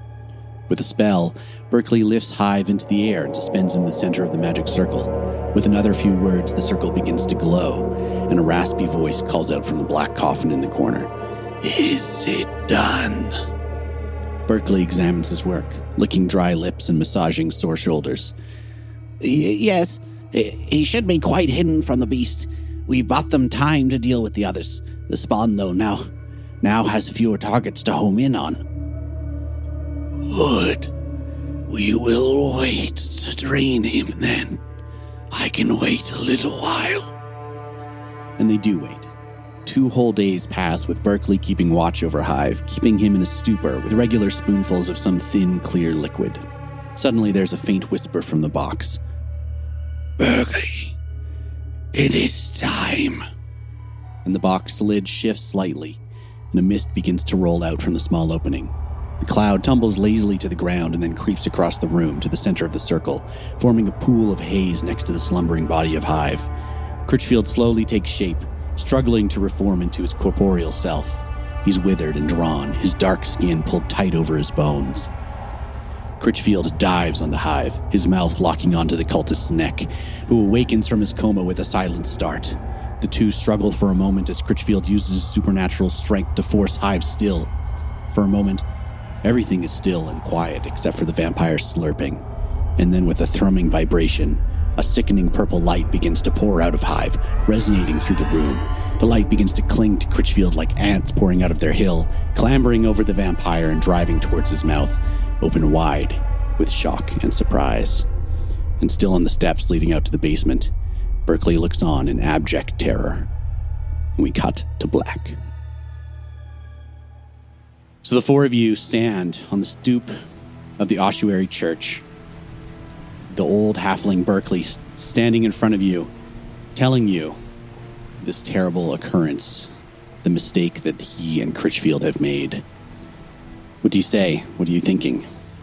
With a spell, Berkeley lifts Hive into the air and suspends him in the center of the magic circle. With another few words, the circle begins to glow, and a raspy voice calls out from the black coffin in the corner Is it done? Berkeley examines his work, licking dry lips and massaging sore shoulders. yes, he- he should be quite hidden from the beast. We bought them time to deal with the others. The spawn, though, now now has fewer targets to home in on. Good. We will wait to drain him then. I can wait a little while. And they do wait. Two whole days pass with Berkeley keeping watch over Hive, keeping him in a stupor with regular spoonfuls of some thin, clear liquid. Suddenly, there's a faint whisper from the box Berkeley, it is time. And the box lid shifts slightly, and a mist begins to roll out from the small opening. The cloud tumbles lazily to the ground and then creeps across the room to the center of the circle, forming a pool of haze next to the slumbering body of Hive. Critchfield slowly takes shape, struggling to reform into his corporeal self. He's withered and drawn, his dark skin pulled tight over his bones. Critchfield dives onto Hive, his mouth locking onto the cultist's neck, who awakens from his coma with a silent start. The two struggle for a moment as Critchfield uses his supernatural strength to force Hive still. For a moment, everything is still and quiet except for the vampire slurping. And then, with a thrumming vibration, a sickening purple light begins to pour out of Hive, resonating through the room. The light begins to cling to Critchfield like ants pouring out of their hill, clambering over the vampire and driving towards his mouth, open wide with shock and surprise. And still on the steps leading out to the basement, Berkeley looks on in abject terror. And we cut to black. So the four of you stand on the stoop of the ossuary church the old halfling Berkeley s- standing in front of you, telling you this terrible occurrence, the mistake that he and Critchfield have made. What do you say? What are you thinking?